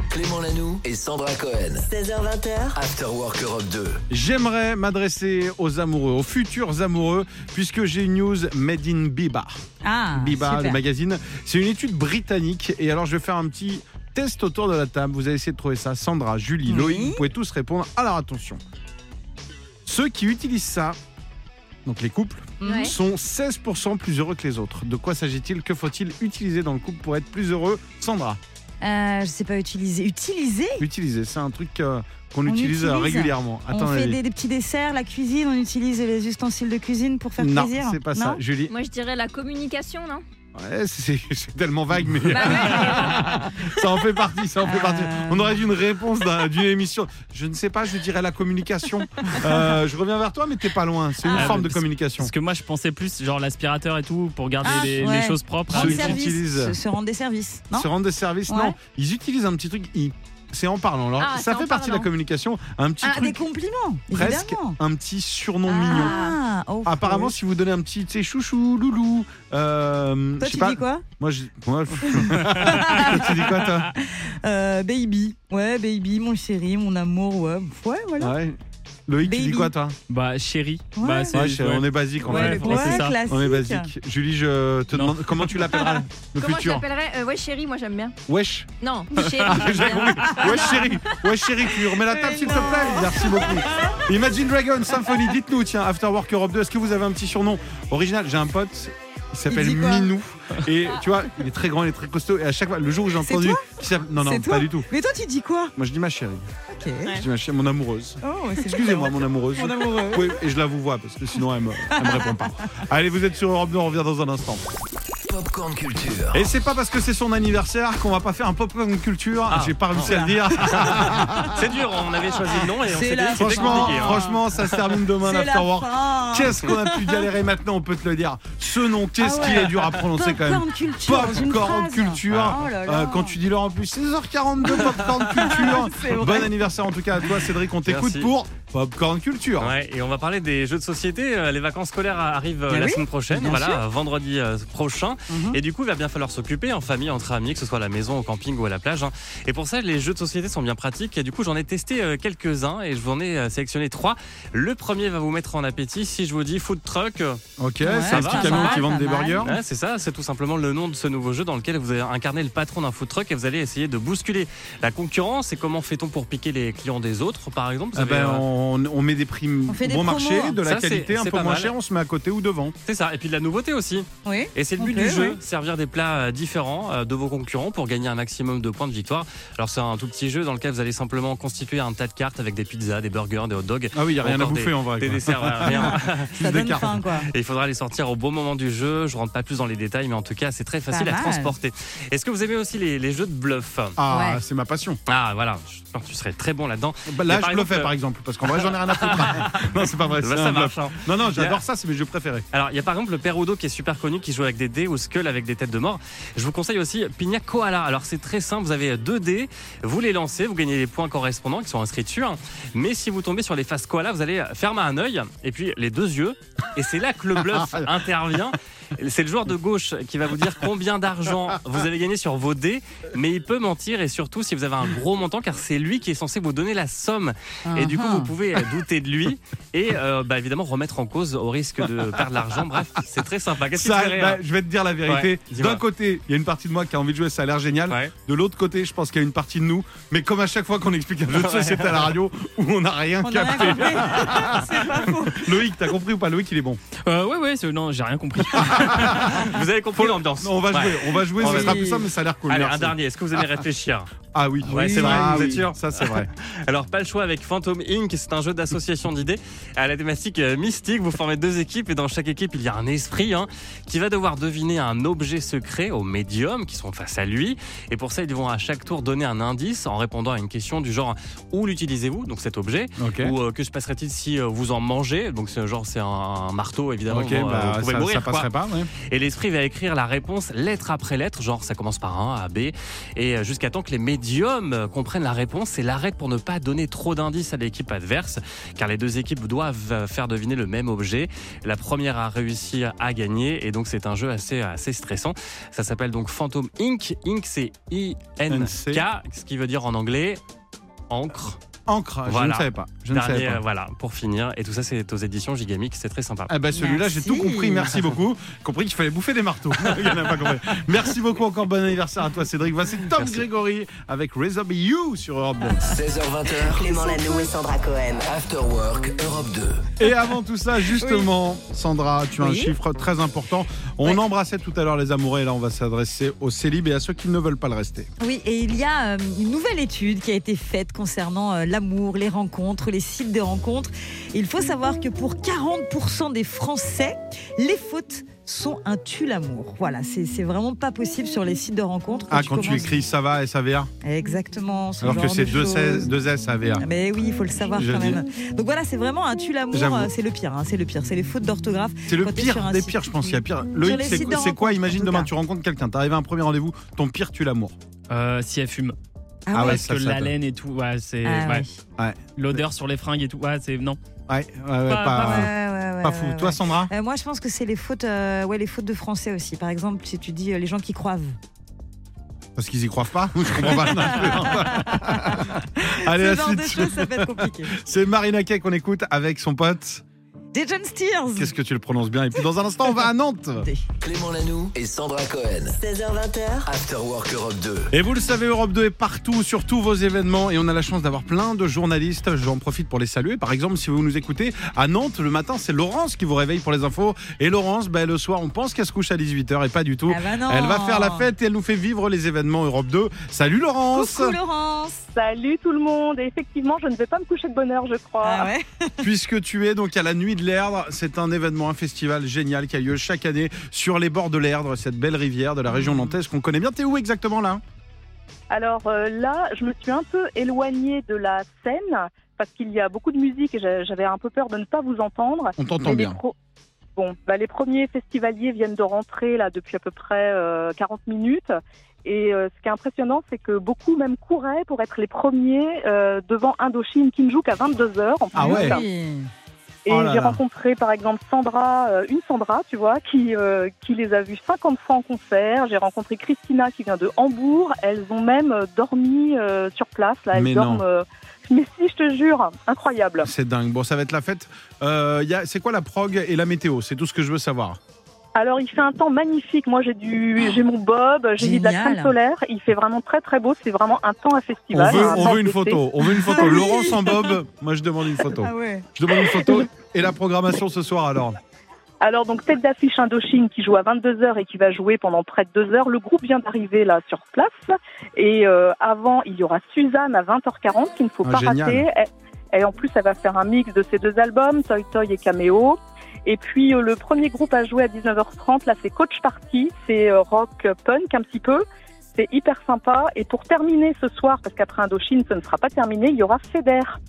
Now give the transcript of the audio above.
Clément Lanoux et Sandra Cohen. 16h, 20h, After Work Europe 2. J'aimerais m'adresser aux amoureux, aux futurs amoureux, puisque j'ai une news made in Biba. Ah, Biba, le super. magazine. C'est une étude britannique. Et alors, je vais faire un petit test autour de la table. Vous allez essayer de trouver ça. Sandra, Julie, Oui. Loïc, vous pouvez tous répondre. Alors, attention. Ceux qui utilisent ça, donc les couples, Ouais. sont 16% plus heureux que les autres. De quoi s'agit-il Que faut-il utiliser dans le couple pour être plus heureux Sandra Euh, je sais pas utiliser. Utiliser Utiliser, c'est un truc euh, qu'on On utilise, euh, utilise. régulièrement. On Attends, fait Nathalie. des, des petits desserts, la cuisine, on utilise les ustensiles de cuisine pour faire non, plaisir. c'est pas ça. Non Julie, Moi, je dirais la communication, non ouais, c'est c'est tellement vague, mais Bah ouais. ça en fait partie. Ça en fait partie. Euh. On aurait dû une réponse d'un- d'une émission. Je ne sais pas, je dirais la communication. Euh, je reviens vers toi, mais t'es pas loin. C'est une Ah. forme de Parce- communication. Parce que moi, je pensais plus genre l'aspirateur et tout pour garder Ah, les, ouais. les choses propres. Ceux Rendre qui service, utilisent- se, se rendre des services. Non se rendre des services. Ouais. Non, ils utilisent un petit truc. ils- C'est en parlant. Alors, Ah, ça c'est en fait partie de la parlant. communication. Un petit Ah, des truc, compliments, presque évidemment. un petit surnom Ah. mignon. Ah, oh, Apparemment, cool. si vous donnez un petit, tu sais, chouchou, loulou, euh, je Toi, sais tu pas, dis quoi moi, je, moi, je- Toi, tu dis quoi, toi Euh, Baby. Ouais, baby, mon chéri, mon amour, ouais. Ouais, voilà. Ouais. Loïc, tu dis Baby. quoi, toi Bah, chérie. Ouais. Bah, c'est Ouais, je- ouais. On est basique, en fait. Ouais, le- ouais, c'est ça. classique. On est basique. Julie, je te Non. demande comment tu l'appelleras le Comment je futur. l'appellerais Euh, Ouais, chérie, moi j'aime bien. Wesh. Non, chérie. j'aime bien. Wesh chérie. Wesh chérie, tu remets la table s'il te plaît. Merci beaucoup. Imagine Dragon Symphony, dites-nous, tiens, After Work Europe 2, est-ce que vous avez un petit surnom original J'ai un pote. Il s'appelle dit quoi Minou et tu vois, il est très grand, il est très costaud et à chaque fois, le jour où j'ai C'est entendu, toi qu'il s'appelle- non non, C'est toi pas du tout. Mais toi, tu dis quoi Moi je dis ma chérie, Ok. je dis ma chérie, mon amoureuse. Oh, c'est Excusez-moi mon amoureuse. Mon amoureux. Oui, et je la vous vois parce que sinon elle me, elle me répond pas. Allez, vous êtes sur Europe 2, on revient dans un instant. Popcorn Culture. Et c'est pas parce que c'est son anniversaire qu'on va pas faire un pop-up culture. Ah. J'ai pas réussi à le dire. C'est dur, on avait choisi le nom et on C'est s'est dit la c'était franchement, compliqué, hein. franchement, ça se termine demain C'est la l'After Work. fin. Qu'est-ce qu'on a pu galérer maintenant, on peut te le dire. Ce nom, qu'est-ce Ah ouais. qu'il est dur à prononcer quand même. Popcorn culture. dans une Popcorn phrase. Culture. Oh là là. Euh, quand tu dis l'heure en plus, 16h42, Popcorn Culture. C'est vrai. Bon anniversaire en tout cas à toi, Cédric. On t'écoute Merci. pour Popcorn Culture. Ouais, et on va parler des jeux de société. Euh, Les vacances scolaires arrivent euh, Ah la oui, semaine prochaine, bien voilà, sûr. euh, vendredi euh, prochain. Mhm. Et du coup, il va bien falloir s'occuper en famille, entre amis, que ce soit à la maison, au camping ou à la plage. hein. Et pour ça, les jeux de société sont bien pratiques. Et du coup, j'en ai testé euh, quelques-uns et je vous en ai euh, sélectionné trois. Le premier va vous mettre en appétit si je vous dis food truck. euh, Ok, Ouais, c'est un ça petit va, camion ça va, qui vend pas des mal. burgers. Ah Ouais, c'est ça, c'est tout simplement le nom de ce nouveau jeu dans lequel vous allez incarner le patron d'un food truck et vous allez essayer de bousculer la concurrence. Et comment fait-on pour piquer les clients des autres, par exemple Vous Ah avez, ben, euh, on, on met des primes On fait des bon promos, marché, hein. de la Ça, c'est- qualité, un c'est peu pas moins mal. cher, on se met à côté ou devant. C'est ça. Et puis de la nouveauté aussi. Oui. Et c'est le but Ok, du jeu, ouais. servir des plats euh, différents euh, de vos concurrents pour gagner un maximum de points de victoire. Alors c'est un tout petit jeu dans lequel vous allez simplement constituer un tas de cartes avec des pizzas, des burgers, des hot dogs, Ah oui, il a rien à Encore bouffer des- en vrai. des quoi. desserts, voilà, rien. Ça des donne cartes. faim, quoi. Et il faudra les sortir au bon moment du jeu. Je rentre pas plus dans les détails, mais en tout cas c'est très facile Pas à mal. transporter. Est-ce que vous aimez aussi les, les jeux de bluff Ah, Ouais. c'est ma passion. Ah voilà, je pense que tu serais très bon là-dedans. Bah, là, Mais par je le fais exemple, par exemple, parce qu'en vrai, j'en ai rien à foutre. non, c'est pas vrai. Bah, Ah c'est ça un bluff. marche. hein. Non, non, j'adore ça, c'est mes jeux préférés. Alors, il y a par exemple le Perudo qui est super connu, qui joue avec des dés ou Skull avec des têtes de mort. Je vous conseille aussi Pina Koala. Alors, c'est très simple, vous avez deux dés, vous les lancez, vous gagnez les points correspondants qui sont inscrits dessus. hein. Mais si vous tombez sur les faces Koala, vous allez fermer un œil et puis les deux yeux. Et c'est là que le bluff intervient. C'est le joueur de gauche qui va vous dire combien d'argent vous avez gagné sur vos dés, mais il peut mentir et surtout si vous avez un gros montant, car c'est lui qui est censé vous donner la somme. Et du coup, Ah, ah. vous pouvez douter de lui et euh, bah, évidemment remettre en cause au risque de perdre l'argent. Bref, c'est très sympa. Qu'est-ce que Ça, tu ferais, bah, hein je vais te dire la vérité. Ouais, dis-moi. D'un côté, il y a une partie de moi qui a envie de jouer, ça a l'air génial. bah, Ouais. De l'autre côté, je pense qu'il y a une partie de nous. Mais comme à chaque fois qu'on explique un jeu de société à la radio, où on n'a rien On en a capté. compris. C'est pas faux. Loïc, t'as compris ou pas Loïc, il est bon. Euh, ouais, ouais, c'est- non, j'ai rien compris. Vous avez compris l'ambiance. Non, Ah. on va Ouais. jouer, on va jouer, On ça va sera jouer. plus simple, mais ça a l'air cool. Allez, merci. un dernier. Est-ce que vous allez réfléchir Ah oui, Ouais, c'est vrai, Ah vous oui, êtes sûr Ça, c'est vrai. Alors, pas le choix avec Phantom Inc. C'est un jeu d'association d'idées à la thématique euh, mystique. Vous formez deux équipes et dans chaque équipe, il y a un esprit hein, qui va devoir deviner un objet secret au médium qui sont face à lui. Et pour ça, ils vont à chaque tour donner un indice en répondant à une question du genre où l'utilisez-vous, donc cet objet, Ok. ou euh, que se passerait-il si euh, vous en mangez Donc, c'est genre, c'est un, un marteau évidemment. Ok, bon, euh, bah, vous pouvez ça, mourir, ça quoi. passerait pas. ouais. Et l'esprit va écrire la réponse lettre après lettre, genre ça commence par un, A, B, et euh, jusqu'à temps que les médiums euh, comprennent la réponse et l'arrêtent pour ne pas donner trop d'indices à l'équipe adverse, car les deux équipes doivent euh, faire deviner le même objet. La première à réussir à gagner, et donc c'est un jeu assez, assez stressant. Ça s'appelle donc Phantom Inc. Inc, c'est I-N-K, N-C. ce qui veut dire en anglais encre. Encre. Je Voilà. ne savais pas. Je ne savais Dernier, pas. euh, voilà, pour finir. Et tout ça, c'est aux éditions Gigamic, c'est très sympa. Ah bah celui-là, j'ai Merci. tout compris. Merci beaucoup. compris qu'il fallait bouffer des marteaux. Il y en a pas compris. Merci beaucoup encore. Bon anniversaire à toi, Cédric. Voici Tom Grégory avec Raise Up You sur Europe 2. 16h20h, Clément Lanou et Sandra Cohen. After Work Europe 2. Et avant tout ça, justement, Sandra, tu as un chiffre très important. On embrassait tout à l'heure les amoureux et là, on va s'adresser aux célibes et à ceux qui ne veulent pas le rester. Oui, et il y a euh, une nouvelle étude qui a été faite concernant euh, l'amour, les rencontres, les sites de rencontres. Et il faut savoir que pour 40% des Français, les fautes sont un tue-l'amour. Voilà, c'est c'est vraiment pas possible sur les sites de rencontres. Ah, quand tu commences- écris ça va, SAVA Exactement. ce Alors que genre c'est de 2 choses. Ah, S, 2 S, SAVA. Mais oui, il faut le savoir Je quand dis. même. Donc voilà, c'est vraiment un tue-l'amour. J'avoue. euh, C'est le pire, hein, c'est le pire. C'est les fautes d'orthographe. C'est le Quand t'es sur pire un des site. pires, je pense. Il y a pire. Loïc, les c'est sites de c'est quoi rencontre, Imagine en tout demain, cas. tu rencontres quelqu'un, t'arrives à un premier rendez-vous, ton pire tue l'amour. Euh, si elle fume. Ah ouais, Parce ça, que ça, l'haleine et tout, ouais, c'est. Ah ouais. ouais. L'odeur sur les fringues et tout, ouais, c'est. Non. Ouais, ouais, ouais, pas, Pas- pas Ouais, ouais, ouais, Ah. pas fou. ouais, Toi, ouais. Sandra Euh, moi, je pense que c'est les fautes, euh, ouais, les fautes de français aussi. Par exemple, si tu dis euh, les gens qui croivent. Parce qu'ils y croient pas Je comprends pas. non plus. Allez, Ce la genre de suite. choses, ça peut être compliqué. C'est Marina Kay qu'on écoute avec son pote. Des John Steers. Qu'est-ce que tu le prononces bien Et puis, dans un instant, on va à Nantes. Clément Lanoux et Sandra Cohen. 16h, 20h, After Work Europe 2. Et vous le savez, Europe 2 est partout sur tous vos événements et on a la chance d'avoir plein de journalistes. J'en profite pour les saluer. Par exemple, si vous nous écoutez à Nantes le matin, c'est Laurence qui vous réveille pour les infos. Et Laurence, ben, le soir, on pense qu'elle se couche à 18h et pas du tout. Ah bah non. Elle va faire la fête et elle nous fait vivre les événements Europe 2. Salut Laurence Coucou Laurence. Salut tout le monde. Et effectivement, je ne vais pas me coucher de bonne heure, je crois. Ah ouais. Puisque tu es donc à la Nuit de l'Erdre, c'est un événement, un festival génial qui a lieu chaque année sur les bords de l'Erdre, cette belle rivière de la région nantaise qu'on connaît bien. T'es où exactement là Alors euh, là, je me suis un peu éloignée de la scène parce qu'il y a beaucoup de musique et j'a- j'avais un peu peur de ne pas vous entendre. On t'entend Mais les bien. pro- Bon, bah, les premiers festivaliers viennent de rentrer là depuis à peu près euh, 40 minutes. Et euh, ce qui est impressionnant, c'est que beaucoup même couraient pour être les premiers euh, devant Indochine Kinjuk à 22h. Ah ouais. Oui. Et Oh là j'ai là. rencontré par exemple Sandra, euh, une Sandra, tu vois, qui, euh, qui les a vus 50 fois en concert. J'ai rencontré Christina qui vient de Hambourg. Elles ont même euh, dormi euh, sur place. Là, elles Mais dorment. non. euh, mais si, je te jure, incroyable. C'est dingue. Bon, ça va être la fête. Euh, y a- c'est quoi la prog et la météo C'est tout ce que je veux savoir. Alors, il fait un temps magnifique. Moi, j'ai du, j'ai mon bob, j'ai mis de la Génial. crème solaire. Il fait vraiment très très beau. C'est vraiment un temps à On festival. veut, un on temps veut une d'été. photo. On veut une photo. Ah oui. Laurence en bob. Moi, je demande une photo. Ah ouais. Je demande une photo. Et la programmation ce soir alors Alors, donc, tête d'affiche Indochine qui joue à 22h et qui va jouer pendant près de deux heures. Le groupe vient d'arriver là sur place. Et euh, avant, il y aura Suzanne à 20h40 qu'il ne faut Ah, pas génial. rater. Et, et en plus, elle va faire un mix de ces deux albums, Toy Toy et Cameo. Et puis, euh, le premier groupe à jouer à 19h30, là, c'est Coach Party. C'est euh, rock euh, punk un petit peu. C'est hyper sympa. Et pour terminer ce soir, parce qu'après Indochine, ce ne sera pas terminé, il y aura Feder.